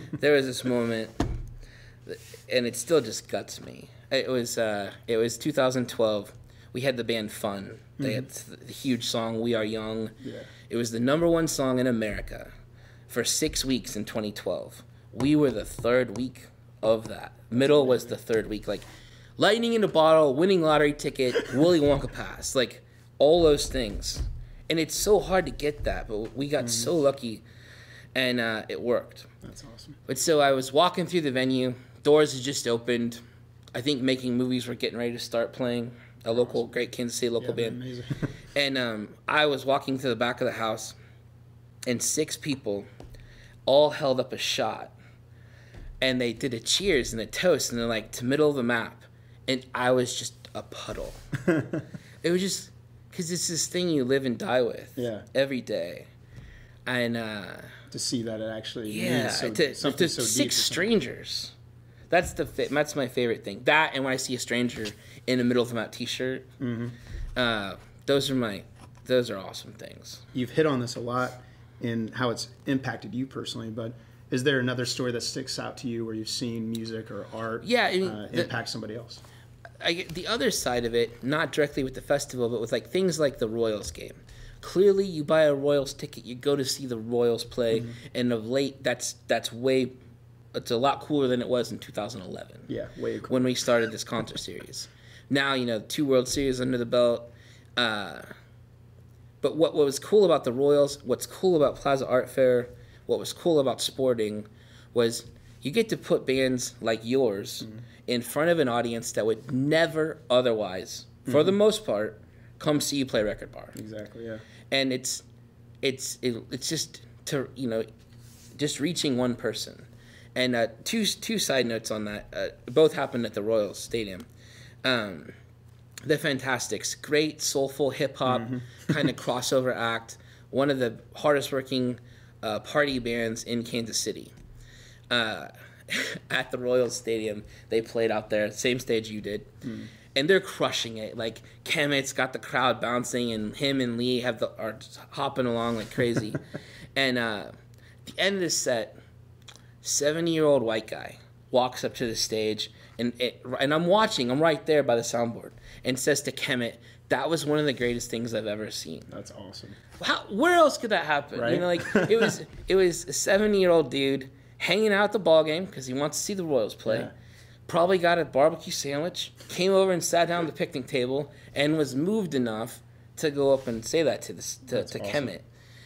there was this moment, and it still just guts me. It was uh, it was 2012. We had the band Fun. They had the huge song "We Are Young." Yeah. It was the number one song in America for six weeks in 2012. We were the third week of that. Middle was the third week. Like lightning in a bottle, winning lottery ticket, Willy Wonka pass, like all those things. And it's so hard to get that, but we got so lucky, and uh, it worked. that's awesome. But so I was walking through the venue. Doors had just opened. I think making movies were getting ready to start playing. A local, great Kansas City local Yeah, band. And um, I was walking to the back of the house, and six people all held up a shot, and they did a cheers and a toast, and they're like to middle of the map, and I was just a puddle. it was just because it's this thing you live and die with Yeah. every day, and uh, to see that it actually yeah, means so, to, something to so six strangers. That's the that's my favorite thing. That and when I see a stranger in the middle of the map T-shirt, Mm-hmm. uh, those are my those are awesome things. You've hit on this a lot in how it's impacted you personally, but is there another story that sticks out to you where you've seen music or art Yeah, I mean, uh, the- impact somebody else? I the other side of it, not directly with the festival, but with like things like the Royals game. Clearly, you buy a Royals ticket, you go to see the Royals play, Mm-hmm. and of late, that's that's way, it's a lot cooler than it was in 2011. Yeah, way cool. when we started this concert series. Now, you know, two World Series under the belt. Uh, but what, what was cool about the Royals, what's cool about Plaza Art Fair, what was cool about sporting was you get to put bands like yours in front of an audience that would never otherwise, for the most part, come see you play record bar. Exactly. Yeah. and it's it's it, it's just to you know just reaching one person. And uh, two two side notes on that uh, both happened at the royal stadium. Um, the Phantastics great soulful hip-hop kind of crossover act. One of the hardest working uh, party bands in kansas city uh, at the Royal Stadium. They played out there, same stage you did, and they're crushing it. Like Kemet's got the crowd bouncing, and him and Lee have the are hopping along like crazy. and uh, the end of the set, seventy year old white guy walks up to the stage, and it, and I'm watching. I'm right there by the soundboard, and says to Kemet. That was one of the greatest things I've ever seen. That's awesome. How, where else could that happen? Right. You know, like it was it was a seventy year old dude hanging out at the ball game because he wants to see the Royals play. Yeah. Probably got a barbecue sandwich, came over and sat down at the picnic table, and was moved enough to go up and say that to the to, to awesome. Kemet.